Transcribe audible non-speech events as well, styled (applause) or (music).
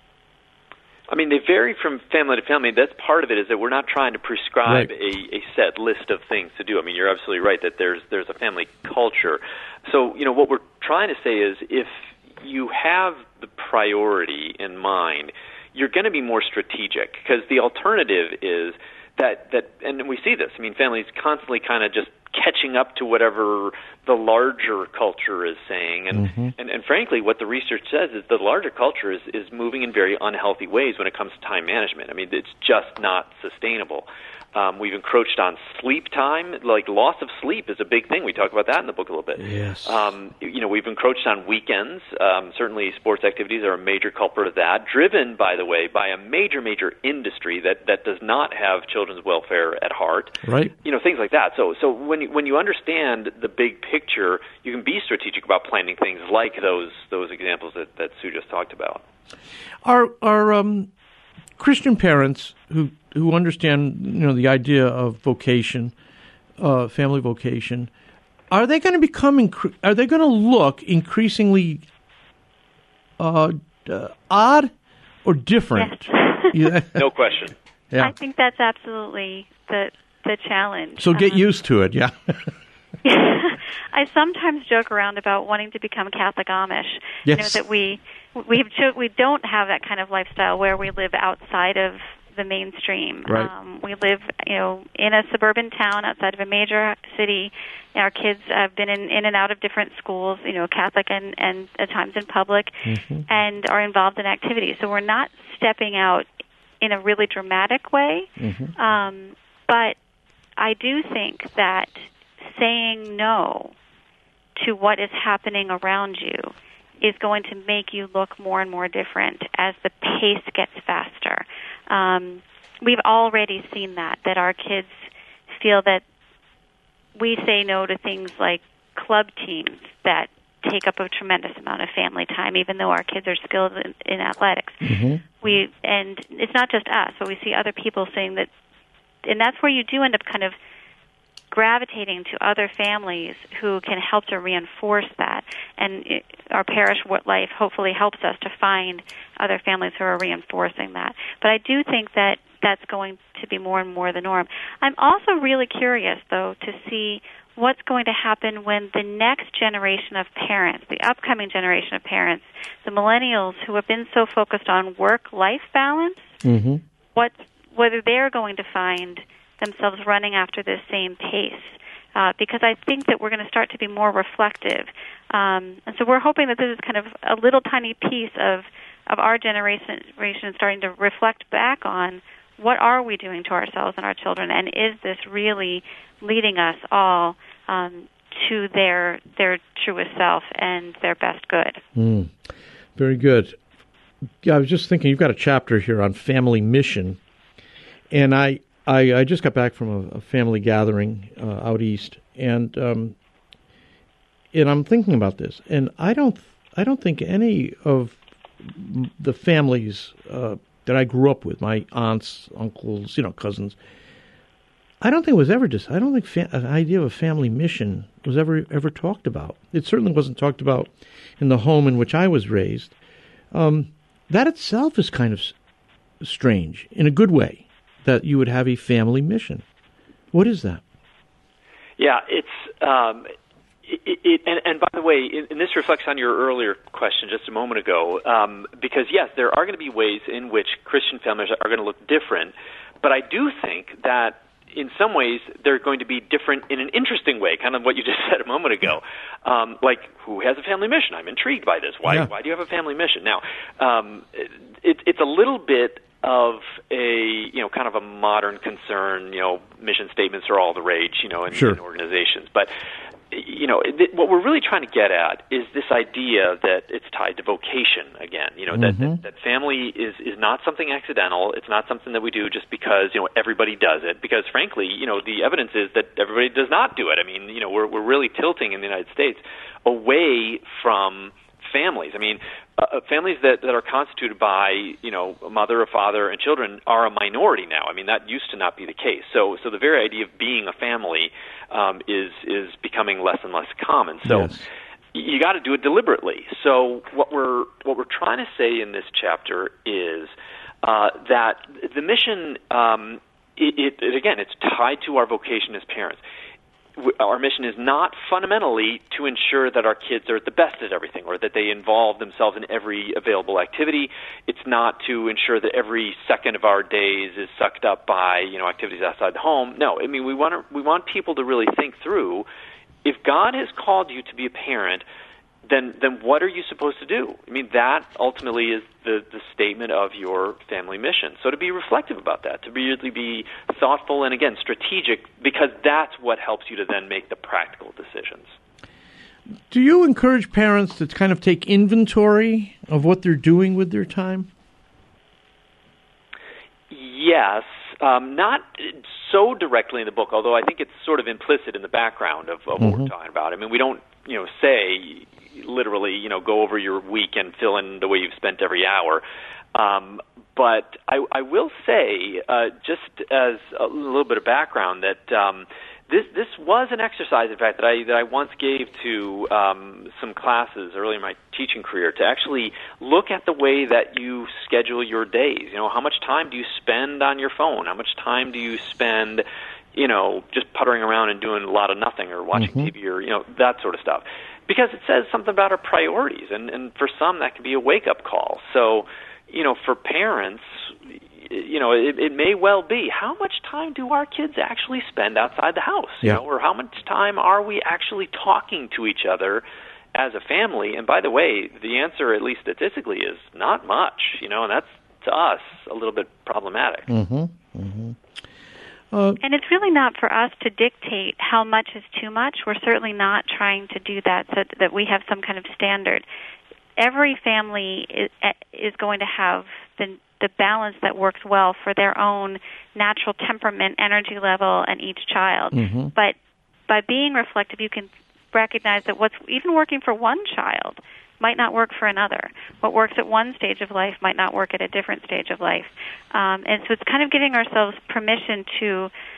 I mean, they vary from family to family. That's part of it is that we're not trying to prescribe Right. a, a set list of things to do. I mean, you're absolutely right that there's there's a family culture. So, you know, what we're trying to say is if you have the priority in mind, you're going to be more strategic because the alternative is that that and we see this. I mean, families constantly kind of just catching up to whatever the larger culture is saying and, mm-hmm. and and frankly what the research says is the larger culture is is moving in very unhealthy ways when it comes to time management. I mean, it's just not sustainable. Um, we've encroached on sleep time. Like loss of sleep is a big thing. We talk about that in the book a little bit. Yes. Um, you know, we've encroached on weekends. Um, certainly, sports activities are a major culprit of that. Driven, by the way, by a major, major industry that that does not have children's welfare at heart. Right. You know, things like that. So, so when you, when you understand the big picture, you can be strategic about planning things like those those examples that that Sue just talked about. Are are um, Christian parents who who understand you know the idea of vocation, uh, family vocation, are they going to become incre- are they going to look increasingly uh, uh, odd or different? (laughs) yeah. No question. yeah. I think that's absolutely the the challenge. So get Um, used to it. Yeah. (laughs) I sometimes joke around about wanting to become Catholic Amish. You know Yes. that we we we don't have that kind of lifestyle where we live outside of the mainstream. Right. Um, we live, you know, in a suburban town outside of a major city. Our kids have been in, in and out of different schools, you know, Catholic and, and at times in public, and are involved in activities. So we're not stepping out in a really dramatic way. Um, but I do think that saying no to what is happening around you is going to make you look more and more different as the pace gets faster. Um, we've already seen that, that our kids feel that we say no to things like club teams that take up a tremendous amount of family time, even though our kids are skilled in, in athletics. We and it's not just us, but we see other people saying that, and that's where you do end up kind of gravitating to other families who can help to reinforce that. And it, our parish life hopefully helps us to find other families who are reinforcing that. But I do think that that's going to be more and more the norm. I'm also really curious, though, to see what's going to happen when the next generation of parents, the upcoming generation of parents, the millennials who have been so focused on work-life balance, mm-hmm. what whether they're going to find themselves running after this same pace. Uh, because I think that we're going to start to be more reflective, um, and so we're hoping that this is kind of a little tiny piece of of our generation starting to reflect back on what are we doing to ourselves and our children, and is this really leading us all um, to their their truest self and their best good? Mm. Very good. I was just thinking you've got a chapter here on family mission, and I I, I just got back from a, a family gathering uh, out east, and um, and I'm thinking about this, and I don't I don't think any of the families uh, that I grew up with, my aunts, uncles, you know, cousins. I don't think it was ever just. I don't think fa- an idea of a family mission was ever ever talked about. It certainly wasn't talked about in the home in which I was raised. Um, that itself is kind of strange in a good way that you would have a family mission. What is that? Yeah, it's um, it, it, and, and by the way, and this reflects on your earlier question just a moment ago, um, because yes, there are going to be ways in which Christian families are going to look different, but I do think that in some ways they're going to be different in an interesting way, kind of what you just (laughs) said a moment ago. Um, like, who has a family mission? I'm intrigued by this. Why? Yeah. Why do you have a family mission? Now, um, it, it's a little bit of a you know kind of a modern concern. You know, mission statements are all the rage. You know, in, sure. in organizations, but you know th- what we're really trying to get at is this idea that it's tied to vocation again you know mm-hmm. that, that that family is is not something accidental it's not something that we do just because you know everybody does it because frankly you know the evidence is that everybody does not do it i mean you know we're we're really tilting in the united states away from families. I mean, uh, uh, families that, that are constituted by you know a mother, a father, and children are a minority now. I mean, that used to not be the case. So, so the very idea of being a family um, is is becoming less and less common. So. Yes. You got to do it deliberately. So what we're what we're trying to say in this chapter is uh, that the mission um, it, it, again, it's tied to our vocation as parents our mission is not fundamentally to ensure that our kids are the best at everything or that they involve themselves in every available activity. It's not to ensure that every second of our days is sucked up by you know activities outside the home. No, I mean we want to, we want people to really think through if God has called you to be a parent then then what are you supposed to do? I mean, that ultimately is the the statement of your family mission. So to be reflective about that, to really be thoughtful and again strategic, because that's what helps you to then make the practical decisions. Do you encourage parents to kind of take inventory of what they're doing with their time? Yes, um, not so directly in the book, although I think it's sort of implicit in the background of, of mm-hmm. what we're talking about. I mean, we don't, you know, say literally, you know, go over your week and fill in the way you've spent every hour. Um, but I, I will say, uh, just as a little bit of background, that um, this this was an exercise, in fact, that I that I once gave to um, some classes early in my teaching career to actually look at the way that you schedule your days. You know, how much time do you spend on your phone? How much time do you spend? You know, just puttering around and doing a lot of nothing, or watching mm-hmm. TV, or you know that sort of stuff because it says something about our priorities, and and for some that can be a wake up call. So, you know, for parents, you know, it, it may well be how much time do our kids actually spend outside the house, you yeah. know, or how much time are we actually talking to each other as a family? And by the way, the answer, at least statistically, is not much, you know, and that's to us a little bit problematic. Mm-hmm. Mm-hmm. Uh, and it's really not for us to dictate how much is too much. We're certainly not trying to do that so that we have some kind of standard. Every family is, is going to have the the balance that works well for their own natural temperament, energy level, and each child. Mm-hmm. But by being reflective, you can recognize that what's even working for one child might not work for another. What works at one stage of life might not work at a different stage of life. Um, and so it's kind of giving ourselves permission to